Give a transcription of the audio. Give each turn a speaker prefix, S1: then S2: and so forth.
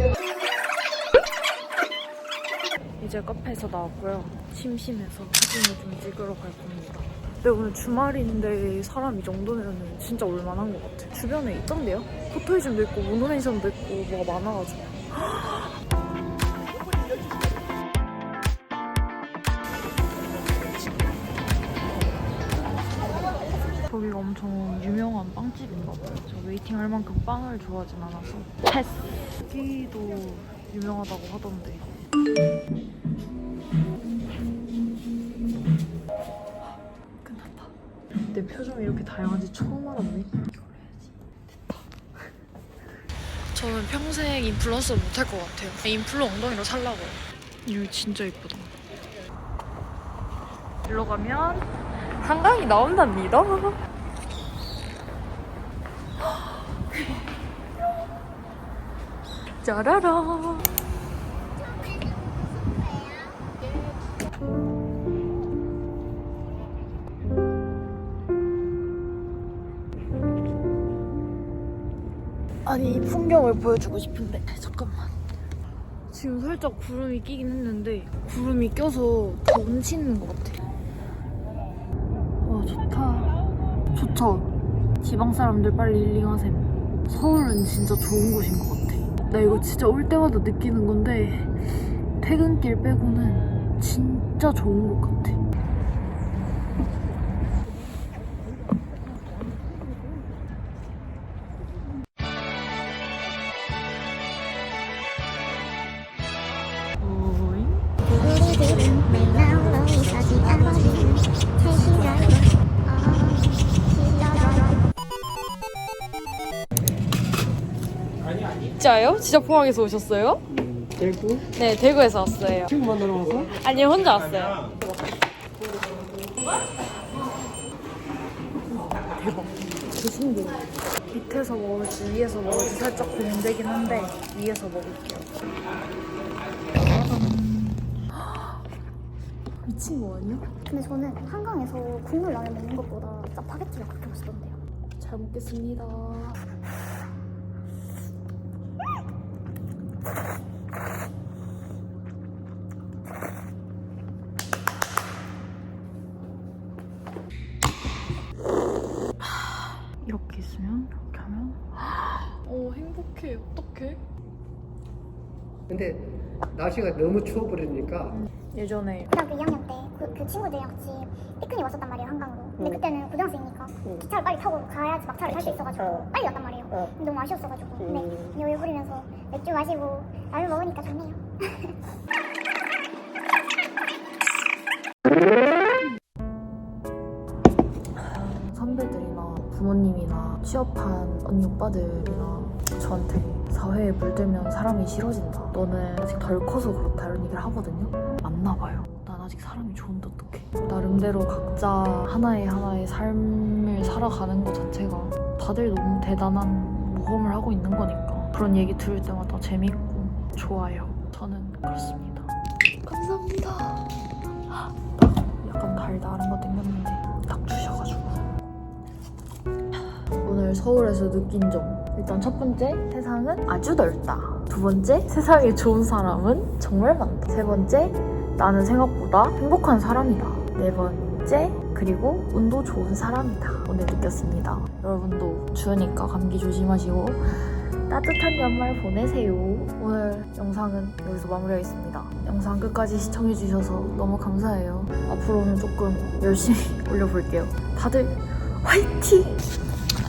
S1: 이제 카페에서 나왔고요. 심심해서 사진을 좀 찍으러 갈 겁니다. 근데 오늘 주말인데 사람 이 정도면 진짜 올만한 것 같아요. 주변에 있던데요? 포토이즘도 있고 모노메이션도 있고 뭐가 많아가지고. 저기가 엄청 유명한 빵집인가 봐요. 저 웨이팅 할 만큼 빵을 좋아하진 않아서. 패스! 여기도 유명하다고 하던데. 내 표정이 이렇게 다양한지 처음 알았네. 저는 평생 인플루언서 못할 것 같아요. 인플루 엉덩이로 살라고요. 여기 진짜 이쁘다. 일로 가면 한강이 나온답니다. 짜라라. 아니 이 풍경을 보여주고 싶은데. 잠깐만. 지금 살짝 구름이 끼긴 했는데 구름이 껴서 더 운치 있는 것 같아. 와 좋다. 좋죠? 지방 사람들 빨리 힐링하셈 서울은 진짜 좋은 곳인 것 같아. 나 이거 진짜 올 때마다 느끼는 건데 퇴근길 빼고는 진짜 좋은 것 같아 진짜요? 진짜 포항에서 오셨어요?
S2: 대구?
S1: 네, 대구에서 왔어요.
S2: 친구 만나러 와서?
S1: 아니요, 혼자 왔어요. 대박. 개신기. 밑에서 먹을지 위에서 먹을지 살짝 고민되긴 한데 위에서 먹을게요. 미친 거 아니야?
S3: 근데 저는 한강에서 국물 라면 먹는 것보다 짜파게티가 그렇게 맛있던데요
S1: 잘 먹겠습니다. 이렇게 있으면 이렇게 하면 오 행복해 어떡해?
S2: 근데 날씨가 너무 추워버리니까
S1: 예전에
S3: 고등학교 2학년 때그그 친구들이랑 같이 피크닉 왔었단 말이에요 한강으로. 근데 그때는 고등학생이니까 기차를 빨리 타고 가야지 막차를 탈 수 있어가지고 빨리 왔단 말이에요. 근데 너무 아쉬웠어가지고. 근데 여유 부리면서 맥주 마시고 라면 먹으니까 좋네요.
S1: 선배들이나 부모님이나 취업한 언니 오빠들이나 저한테 사회에 물들면 사람이 싫어진다. 너는 아직 덜 커서 그렇다 이런 얘기를 하거든요. 맞나 봐요. 난 아직 사람이 좋은데 어떡해. 나름대로 각자 하나의 하나의 삶을 살아가는 것 자체가 다들 너무 대단한 모험을 하고 있는 거니까 그런 얘기 들을 때마다 재밌고 좋아요. 저는 그렇습니다. 감사합니다. 약간 달달한 거 땡겼는데 딱 주셔가지고 오늘 서울에서 느낀 점. 일단 첫 번째 세상은 아주 넓다. 두 번째 세상에 좋은 사람은 정말 많다. 세 번째 나는 생각보다 행복한 사람이다. 네 번째 그리고 운도 좋은 사람이다. 오늘 느꼈습니다. 여러분도 추우니까 감기 조심하시고 따뜻한 연말 보내세요. 오늘 영상은 여기서 마무리하겠습니다. 영상 끝까지 시청해주셔서 너무 감사해요. 앞으로는 조금 열심히 올려볼게요. 다들 화이팅!